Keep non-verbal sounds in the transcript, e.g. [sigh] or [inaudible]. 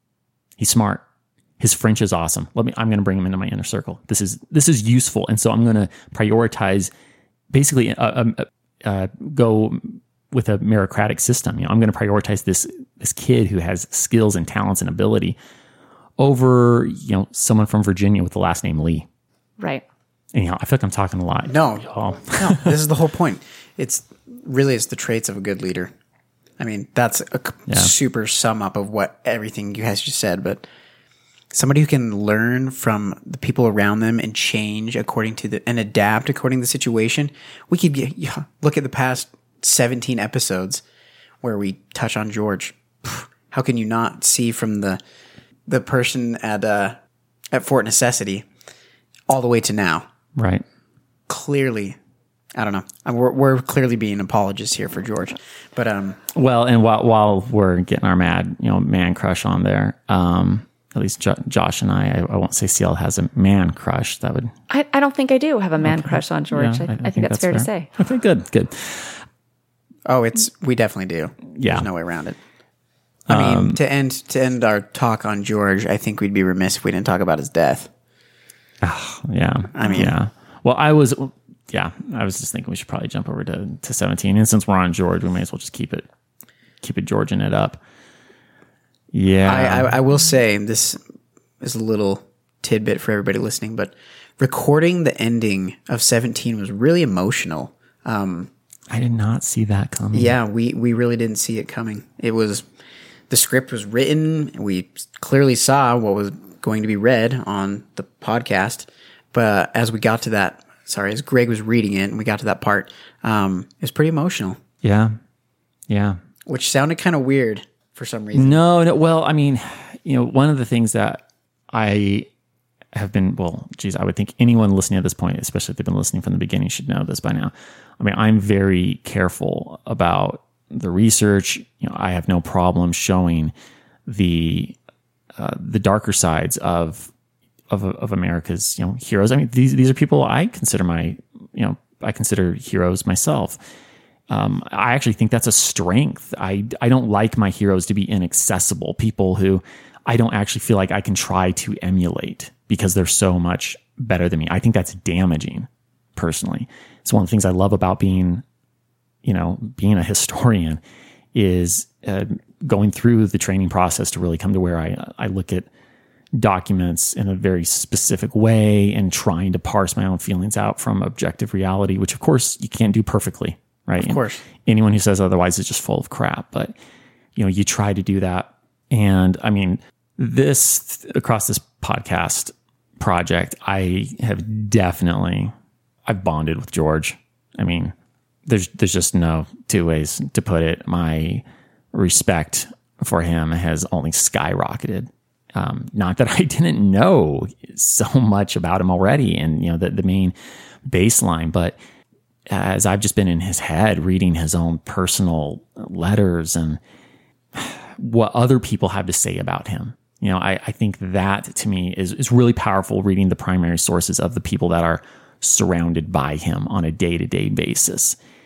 He's smart. His French is awesome. Let me, I'm going to bring him into my inner circle. This is, this is useful. And so I'm going to prioritize basically, uh, um, uh, uh, go with a meritocratic system. You know, I'm going to prioritize this, this kid who has skills and talents and ability over, you know, someone from Virginia with the last name Lee. Right. Anyhow, I feel like I'm talking a lot. No. Y'all. No, this is the whole point. It's really it's the traits of a good leader. I mean, that's a c- super sum up of what everything you guys just said, but somebody who can learn from the people around them and change according to the and adapt according to the situation. We could get, yeah, look at the past 17 episodes where we touch on George. How can you not see from the the person at uh at Fort Necessity all the way to now? Right. clearly I don't know. Uh, We're, we're clearly being apologists here for George, but um, Well, and while while we're getting our mad, you know, man crush on there, um, at least jo- Josh and I, I, I won't say CL has a man crush. That would, I, I don't think I do have a man crush on George. yeah, I, I, think, that's, fair, to say. Okay, good, good. oh, it's we definitely do. Yeah. There's no way around it. I mean, to end to end our talk on George, I think we'd be remiss if we didn't talk about his death. Yeah, I mean- yeah. Well, I was, yeah, I was just thinking we should probably jump over to to seventeen, and since we're on George, we may as well just keep it keep it Georgian it up. Yeah, I, I, I will say this is a little tidbit for everybody listening, but recording the ending of 17 was really emotional. Um, I did not see that coming. Yeah, we we really didn't see it coming. It was the script was written. We clearly saw what was going to be read on the podcast, but as we got to that, sorry, as Greg was reading it, and we got to that part, um, it was pretty emotional, yeah, yeah. which sounded kind of weird for some reason. No, no. Well, I mean, you know, one of the things that I have been, well, geez, I would think anyone listening at this point, especially if they've been listening from the beginning, should know this by now. I mean, I'm very careful about the research. You know, I have no problem showing the uh, the darker sides of of of America's you know heroes. I mean, these these are people I consider my you know I consider heroes myself. Um, I actually think that's a strength. I I don't like my heroes to be inaccessible. People who I don't actually feel like I can try to emulate because they're so much better than me. I think that's damaging. Personally, it's one of the things I love about being, you know, being a historian is uh, going through the training process to really come to where I I look at documents in a very specific way and trying to parse my own feelings out from objective reality, which of course you can't do perfectly, right? Of course. anyone who says otherwise is just full of crap. But you know, you try to do that, and I mean, this across this podcast project, I have definitely I've bonded with George. I mean, there's there's just no two ways to put it. My respect for him has only skyrocketed. Um, not that I [laughs] didn't know so much about him already, and you know the the main baseline, but as I've just been in his head, reading his own personal letters and what other people have to say about him. You know, I, I think that to me is, is really powerful reading the primary sources of the people that are surrounded by him on a day to day basis.